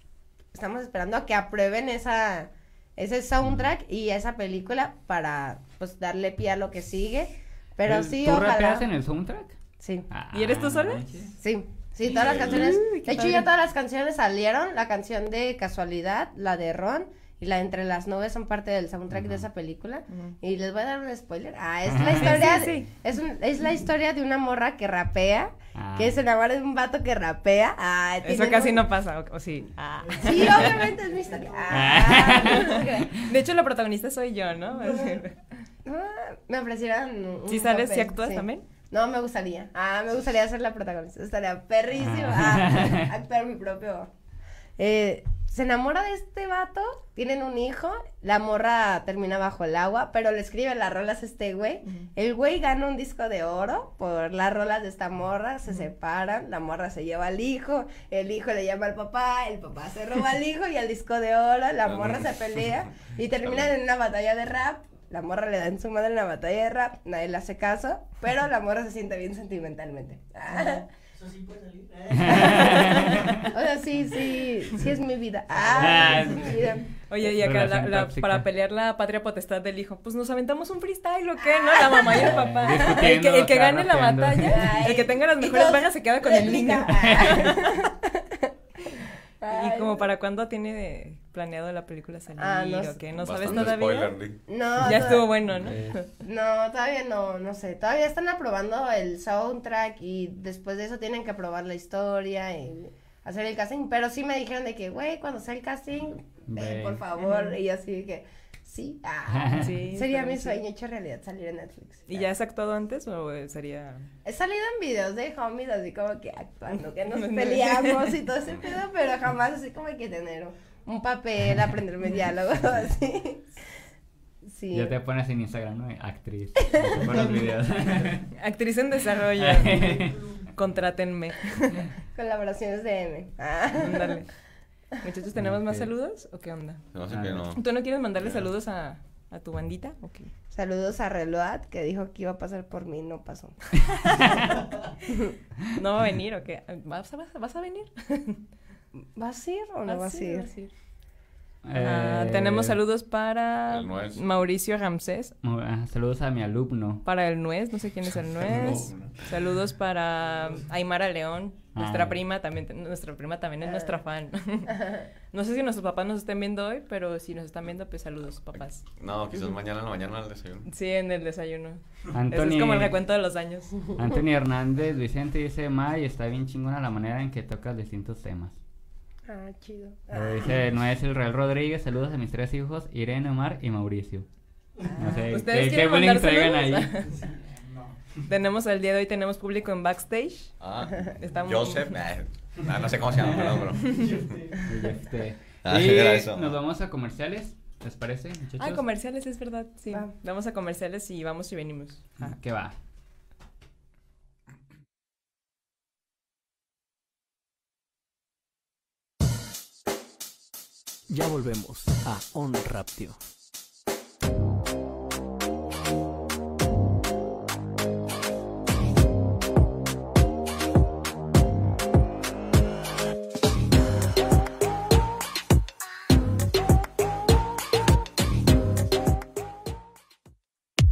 Estamos esperando a que aprueben esa, ese soundtrack y esa película para pues darle pie a lo que sigue. Pero ¿Tú- sí, ¿Tú ojalá. en el soundtrack? Sí. ¿Y eres tú Ah, sola? Sí, sí, todas las canciones. Uy, De hecho, padre. ya todas las canciones salieron. La canción de Casualidad, la de Ron y la de Entre las Nubes son parte del soundtrack de esa película. Y les voy a dar un spoiler. Ah, es la historia. sí. Es, un- es la historia de una morra que rapea. Ah. Que se enamora de un vato que rapea. Ah, Eso casi un- no pasa, o, o sí. Ah. Sí, obviamente es mi historia. Ah, De hecho, la protagonista soy yo, ¿no? Ah, me ofrecieron un ¿Sí sales, sí papel, actúas sí. también? No, me gustaría. Ah, me gustaría ser la protagonista. Estaría perrísimo. Ah, actuar mi propio. Eh, se enamora de este vato, tienen un hijo, la morra termina bajo el agua, pero le escribe las rolas a este güey. El güey gana un disco de oro por las rolas de esta morra, se separan, la morra se lleva al hijo, el hijo le llama al papá, el papá se roba al hijo y al disco de oro, la morra se pelea y terminan en una batalla de rap. La morra le da en su madre en la batalla de rap, nadie le hace caso, pero la morra se siente bien sentimentalmente. Eso sí puede salir. O sea, sí, sí, sí es mi vida. Ah, sí es mi vida. Oye, y acá la- la- para pelear la patria potestad del hijo, pues nos aventamos un freestyle o qué, ¿no? La mamá y el papá. El que, el que acá gane la batalla, el que tenga las mejores vagas se queda con el niño. Ay, ¿Y como para cuándo tiene planeado la película salir Ah, no o qué? ¿No sabes todavía? spoiler. No, Ya estuvo bueno, ¿no? Eh, No, todavía no, no sé. Todavía están aprobando el soundtrack y después de eso tienen que aprobar la historia y hacer el casting. Pero sí me dijeron de que, güey, cuando sea el casting, por favor. Y así que, sí. ah, Sí, sería mi sí. sueño hecho realidad salir en Netflix. ¿Y ya has actuado antes o sería...? He salido en videos de homies así como que actuando, que nos peleamos y todo ese pedo, pero jamás así como que tener un papel, aprenderme diálogos, así. Sí. Ya te pones en Instagram, ¿no? Actriz. Por los videos. Actriz en desarrollo. Contrátenme. Colaboraciones de M. Ah. Ándale. Muchachos, ¿tenemos más saludos o qué onda? No sé Ah. qué no. ¿Tú no quieres mandarle saludos a, a tu bandita? ¿O qué? Saludos a Reload, que dijo que iba a pasar por mí, no pasó. ¿No va a venir o qué? ¿Vas a, vas a- vas a venir? ¿Vas a ir o no vas a ir? vas a ir? Ah, Eh, tenemos saludos para El Nuez. Mauricio Ramsés, ah, Saludos a mi alumno. para el Nuez, no sé quién es el Nuez. Saludos para Aymara León, nuestra Ah. prima también, nuestra prima también es nuestra fan. no sé si nuestros papás nos estén viendo hoy, pero si nos están viendo, pues saludos, papás. No, quizás mañana en la mañana al desayuno. Sí, en el desayuno. Eso es como el recuento de los años. Anthony Hernández Vicente dice, May, está bien chingona la manera en que tocas distintos temas. Ah, chido. Luego dice, no es el Real Rodríguez, saludos a mis tres hijos, Irene, Omar y Mauricio. No sé, ¿Ustedes ¿qué, bullying traigan ahí? tenemos el día de hoy, tenemos público en backstage. Ah, Estamos- Joseph. eh, ah, no sé cómo se llama, perdón, pero. Este, Ah, y era eso. nos vamos a comerciales, ¿les parece, muchachos? Ah, comerciales, es verdad, sí. Va. Vamos a comerciales y vamos y venimos. Ah, ¿Qué va? Ya volvemos a On Raptio.